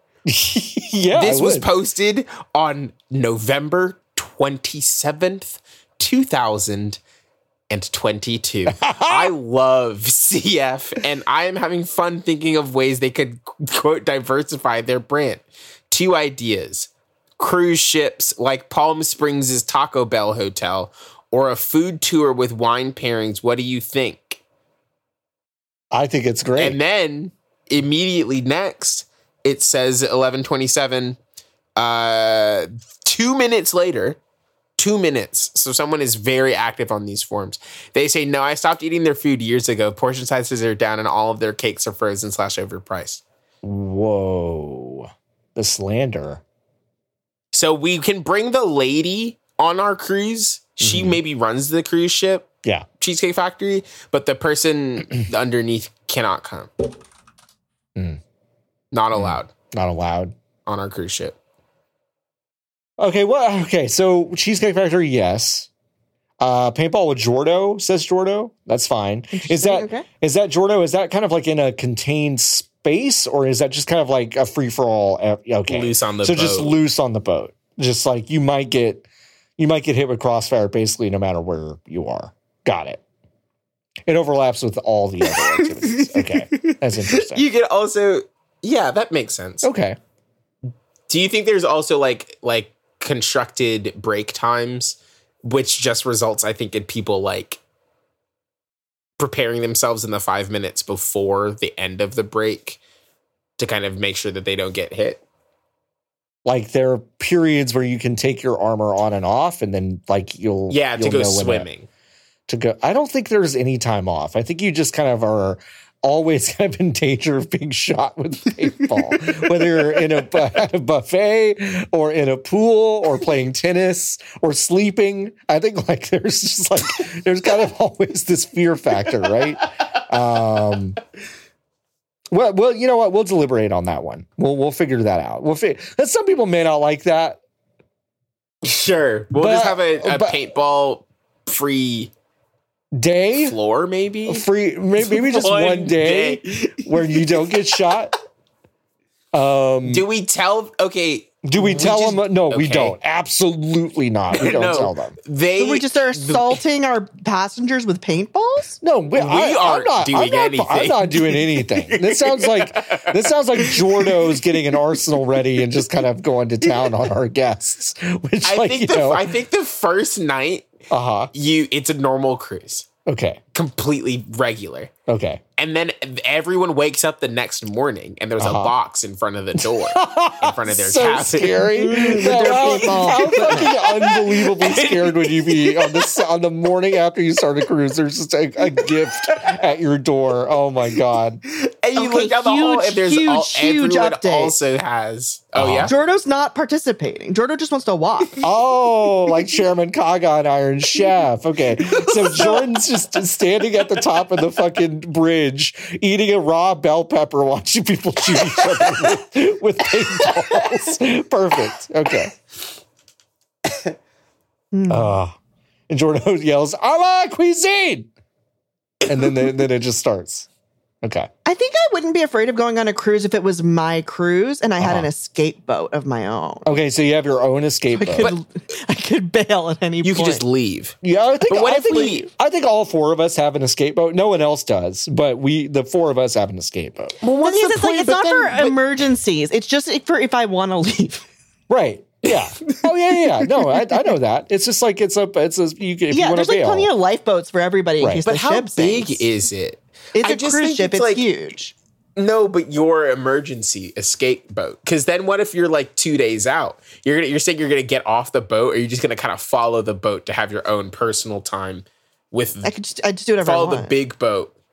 yeah, this I was would. posted on November 27th, 2022. I love CF and I am having fun thinking of ways they could quote diversify their brand. Two ideas cruise ships like Palm Springs' Taco Bell Hotel or a food tour with wine pairings. What do you think? I think it's great. And then immediately next, it says 1127. Uh, two minutes later, two minutes. So someone is very active on these forms. They say, no, I stopped eating their food years ago. Portion sizes are down and all of their cakes are frozen slash overpriced. Whoa, the slander. So we can bring the lady on our cruise. She Mhm. maybe runs the cruise ship, Yeah. Cheesecake Factory, but the person underneath cannot come. Mm. Not allowed Not allowed. on our cruise ship. Okay, well, okay. So Cheesecake Factory, yes. Uh, paintball with Jordo says Jordo. That's fine. Is that is okay? that Jordo? Is that kind of like in a contained space, or is that just kind of like a free for all? Okay, loose on the so boat. just loose on the boat. Just like you might get, you might get hit with crossfire basically no matter where you are. Got it. It overlaps with all the other activities. Okay, that's interesting. you could also yeah that makes sense okay, do you think there's also like like constructed break times which just results i think in people like preparing themselves in the five minutes before the end of the break to kind of make sure that they don't get hit like there are periods where you can take your armor on and off, and then like you'll yeah to you'll go know when that- swimming to go. I don't think there's any time off. I think you just kind of are always kind of in danger of being shot with paintball, whether you're in a, bu- at a buffet or in a pool or playing tennis or sleeping. I think like there's just like there's kind of always this fear factor, right? Um, well, well, you know what? We'll deliberate on that one. We'll we'll figure that out. We'll fi- that some people may not like that. sure we'll But- just have a, a but- paintball free Day floor maybe free, may- maybe just one day. where you don't get shot. Um, do, do we tell okay we, we tell just- them? No, we okay. don't. Absolutely not. We don't No. tell them. they So we just are assaulting our passengers with paintballs? No, we, I, aren't I'm not doing I'm not, I'm anything. not doing anything. this sounds like this sounds like Jordo's getting an arsenal ready and just kind of going to town on our guests. Which, I like you think the know, I think the first night uh huh. you it's a normal cruise, Okay, completely regular. okay. And then everyone wakes up the next morning and there's a Uh-huh. box in front of the door in front of their so cabin. scary. Mm, No, with their how, paintball. how fucking unbelievably scared would you be on this on the morning after you start a cruise? There's just a, a gift at your door. Oh my god. And you Okay, look down the hall huge, and there's all, huge, huge everyone update. also has. Oh Uh-huh. yeah. Jordo's not participating. Jordo just wants to watch. Oh, like Chairman Kaga and Iron Chef. Okay. So Jordan's just standing at the top of the fucking bridge, eating a raw bell pepper, watching people shoot each other with, with paintballs. Perfect. Okay. Uh, and Jordan yells, a la cuisine. And then, they, then it just starts. Okay. I think I wouldn't be afraid of going on a cruise if it was my cruise and I had an Uh-huh. escape boat of my own. Okay, so you have your own escape I could, boat. I could bail at any You point. could just leave. yeah, I think, But what I, if think we- I think all four of us have an escape boat. No one else does, but we, the four of us, have an escape boat. Well, what's the it's like point? it's But not for then- um, emergencies. It's just for if I want to leave. Right. Yeah. Oh yeah, yeah. yeah. No, I, I know that. It's just like it's a it's a you, can- if yeah, you want there's to like bail. plenty of lifeboats for everybody in Right. case But the how ship big sinks. is it? It's I a just cruise think ship. it's It's, like- huge. No, but your emergency escape boat. Because then, what if you're like two days out? You're gonna, you're saying you're gonna get off the boat, or you're just gonna kind of follow the boat to have your own personal time with I could just, I just do whatever follow I the want. big boat.